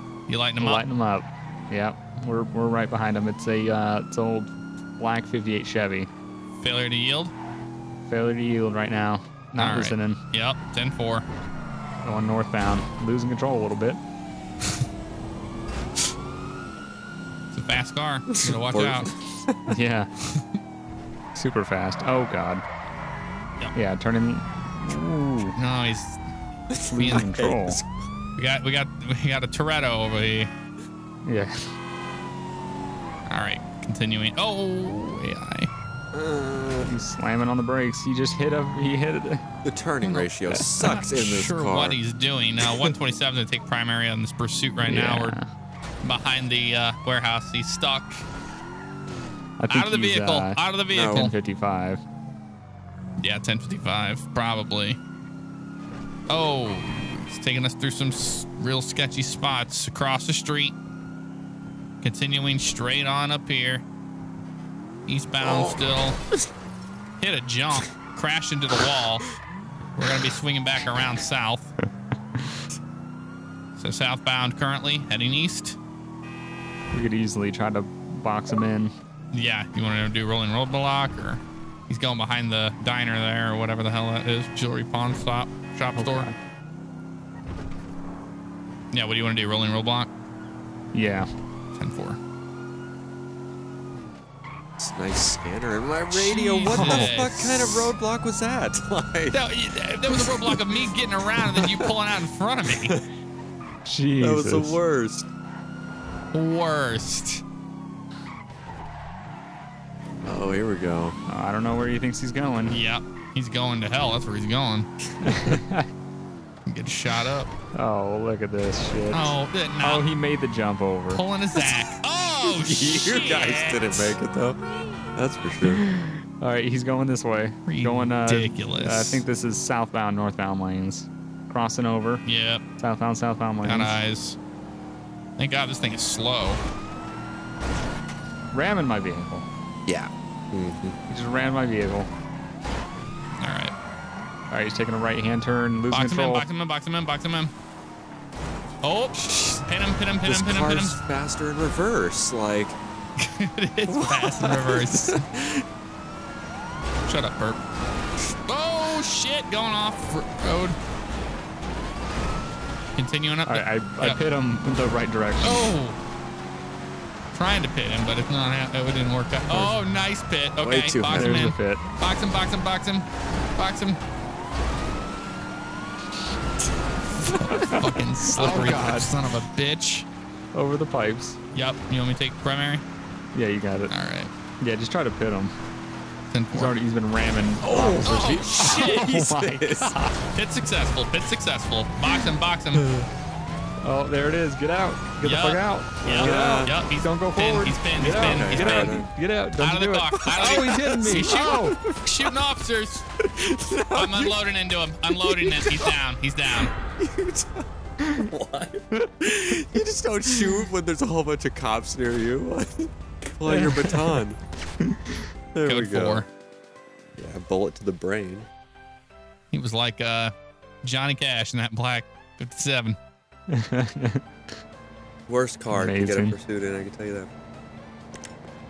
You lighting them up? Lighting them up. Yep. We're we're right behind them. It's a uh, it's old black '58 Chevy. Failure to yield. Failure to yield right now. Not All right. listening. Yep. 10 4. Going northbound. Losing control a little bit. It's a fast car. You gotta watch out. yeah. Super fast. Oh god. Yep. Yeah, turning. Ooh, No, he's losing control. We got we got we got a Toretto over here. Yeah. All right, continuing. Oh, AI. Uh, He's slamming on the brakes. He just hit a. He hit it. the turning ratio I'm sucks not in this sure car. what he's doing. Uh, 127 to take primary on this pursuit right now. We're Yeah. behind the uh, warehouse. He's stuck. I think Out of the vehicle. Uh, Out of the vehicle. 1055. Yeah, 1055, probably. Oh, it's taking us through some real sketchy spots across the street. Continuing straight on up here. Eastbound Oh. still. Hit a jump, crashed into the wall. We're going to be swinging back around south. So southbound currently, heading east. We could easily try to box him in. Yeah, you want to do rolling roadblock or he's going behind the diner there or whatever the hell that is, jewelry pawn shop, shop store. Yeah, what do you want to do? Rolling roadblock? Yeah. 10 4. It's a nice scanner in my radio. What the fuck kind of roadblock was that? Like, That, that was a roadblock of me getting around and then you pulling out in front of me. Jesus. that was the worst. Worst. Oh, here we go. I don't know where he thinks he's going. Yep. He's going to hell. That's where he's going. Get shot up. Oh, look at this shit. Oh, that- no. Oh, he made the jump over. pulling his Zach. Oh, you guys didn't make it though. That's for sure. All right, he's going this way. Going uh, Ridiculous. I think this is southbound, northbound lanes. Crossing over. Yep. Southbound, southbound lanes. Got eyes. Thank God this thing is slow. Ramming my vehicle. Yeah. hmm He just ran my vehicle. All right. All right, he's taking a right-hand turn, losing Box him in, box him in, box him in, box him in. Oh, pin him, pin him, pin This him, pin him, pin him. car's faster in reverse. Like, it's fast in reverse. Shut up, Burp. Oh, shit, going off r- road. Continuing up. All the- right, I, I Yep. pit him in the right direction. Oh. Trying to pit him, but it's not. hap- It didn't work out. Oh, nice pit. Okay, Way too box him There's in. the fit. Box him, box him, box him, box him. Fucking slippery Oh, God. son of a bitch. Over the pipes. Yep. You want me to take primary? Yeah, you got it. All right. Yeah, just try to pit him. He's already he's been ramming. Oh, oh, oh shit. Oh my Pit successful. Pit successful. Box him, box him. Oh, there it is. Get out. Get Yup. the fuck out. Yep. Get out. Yep. He's Don't go pinned, forward. He's pinned. Get He's out. pinned. He's Get out. pinned. Get out. Don't Out of the do car. it. Out of oh, he's hitting me. He's shooting. Oh. Shooting officers. I'm unloading into him. Unloading it. He's down. He's down. what? you just don't shoot when there's a whole bunch of cops near you. Pull out your baton. There we go. four. Yeah, bullet to the brain. He was like uh, Johnny Cash in that black 57. Worst car to get a pursuit in, I can tell you